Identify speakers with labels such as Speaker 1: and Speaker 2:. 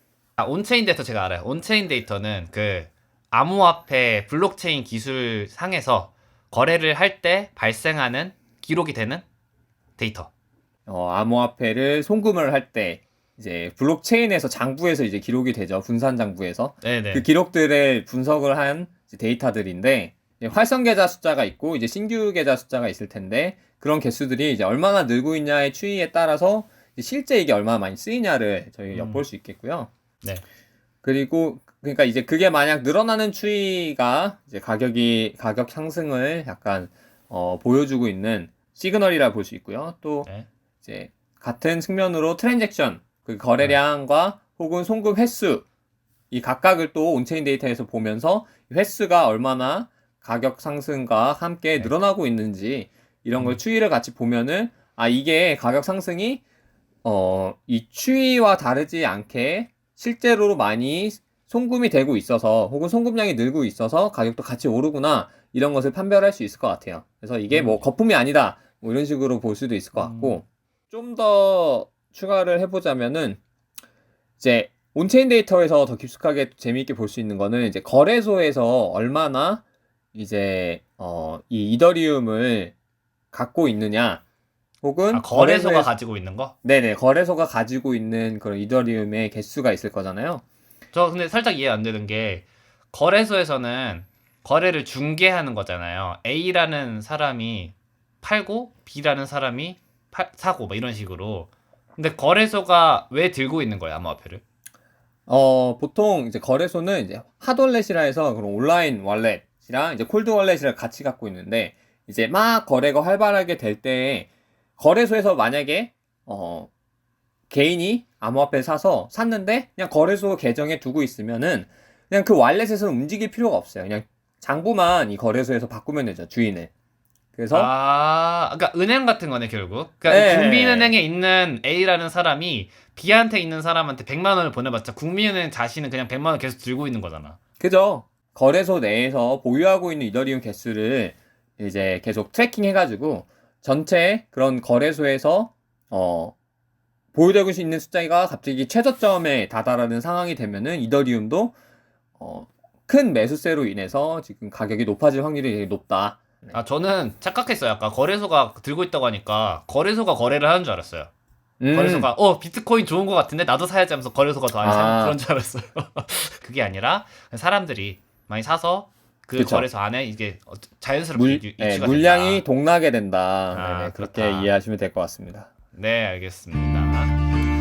Speaker 1: 아, 온체인 데이터 제가 알아요. 온체인 데이터는 그 암호화폐 블록체인 기술 상에서 거래를 할 때 발생하는 기록이 되는 데이터.
Speaker 2: 어, 암호화폐를 송금을 할 때 이제 블록체인에서 장부에서 이제 기록이 되죠. 분산 장부에서.
Speaker 1: 네네.
Speaker 2: 그 기록들을 분석을 한 데이터들인데 활성 계좌 숫자가 있고 이제 신규 계좌 숫자가 있을 텐데 그런 개수들이 이제 얼마나 늘고 있냐의 추이에 따라서 실제 이게 얼마나 많이 쓰이냐를 저희
Speaker 1: 음.
Speaker 2: 엿볼 수 있겠고요.
Speaker 1: 네.
Speaker 2: 그리고 그러니까 이제 그게 만약 늘어나는 추이가 이제 가격이 가격 상승을 약간 어, 보여주고 있는 시그널이라 볼 수 있고요. 또
Speaker 1: 네.
Speaker 2: 이제 같은 측면으로 트랜잭션 그 거래량과 혹은 송금 횟수 이 각각을 또 온체인 데이터에서 보면서 횟수가 얼마나 가격 상승과 함께
Speaker 1: 네.
Speaker 2: 늘어나고 있는지 이런 걸
Speaker 1: 음.
Speaker 2: 추이를 같이 보면은 아 이게 가격 상승이 어 이 추이와 다르지 않게 실제로 많이 송금이 되고 있어서 혹은 송금량이 늘고 있어서 가격도 같이 오르구나 이런 것을 판별할 수 있을 것 같아요. 그래서 이게 뭐
Speaker 1: 음.
Speaker 2: 거품이 아니다 뭐 이런 식으로 볼 수도 있을 것 같고 좀 더 추가를 해보자면은 이제 온체인 데이터에서 더 깊숙하게 재미있게 볼 수 있는 거는 이제 거래소에서 얼마나 이제 어 이 이더리움을 갖고 있느냐 혹은
Speaker 1: 아, 거래소가
Speaker 2: 거래소에-
Speaker 1: 가지고 있는 거?
Speaker 2: 네네 거래소가 가지고 있는 그런 이더리움의 개수가 있을 거잖아요.
Speaker 1: 저 근데 살짝 이해 안 되는 게 거래소에서는 거래를 중개하는 거잖아요. A라는 사람이 팔고 B라는 사람이 팔, 사고 뭐 이런 식으로. 근데 거래소가 왜 들고 있는 거야 암호화폐를?
Speaker 2: 어 보통 이제 거래소는 이제 핫월렛이라 해서 그런 온라인 월렛이랑 이제 콜드 월렛이랑 같이 갖고 있는데 이제 막 거래가 활발하게 될 때 거래소에서 만약에 어 개인이 암호화폐 사서 샀는데 그냥 거래소 계정에 두고 있으면은 그냥 그 월렛에서는 움직일 필요가 없어요. 그냥 장부만 이 거래소에서 바꾸면 되죠 주인을. 그래서
Speaker 1: 아, 그러니까 은행 같은 거네 결국. 그러니까
Speaker 2: 네.
Speaker 1: 국민은행에 있는 A라는 사람이 B한테 있는 사람한테 100만 원을 보내봤자 국민은행 자신은 그냥 100만 원 계속 들고 있는 거잖아.
Speaker 2: 그죠. 거래소 내에서 보유하고 있는 이더리움 개수를 이제 계속 트래킹 해가지고 전체 그런 거래소에서 어 보유되고 있는 숫자가 갑자기 최저점에 다다라는 상황이 되면은 이더리움도 어 큰 매수세로 인해서 지금 가격이 높아질 확률이 되게 높다.
Speaker 1: 아 저는 착각했어요. 아까 거래소가 들고 있다고 하니까 거래소가 거래를 하는 줄 알았어요.
Speaker 2: 음,
Speaker 1: 거래소가 어 비트코인 좋은 거 같은데 나도 사야지 하면서 거래소가 더 많이
Speaker 2: 아.
Speaker 1: 사는 그런 줄 알았어요. 그게 아니라 사람들이 많이 사서 그
Speaker 2: 그쵸.
Speaker 1: 거래소 안에 이게 어- 자연스럽게
Speaker 2: 물,
Speaker 1: 유-
Speaker 2: 네,
Speaker 1: 유치가
Speaker 2: 물량이
Speaker 1: 된다.
Speaker 2: 동나게 된다.
Speaker 1: 아,
Speaker 2: 네네, 그렇게
Speaker 1: 그렇다.
Speaker 2: 이해하시면 될 것 같습니다.
Speaker 1: 네, 알겠습니다.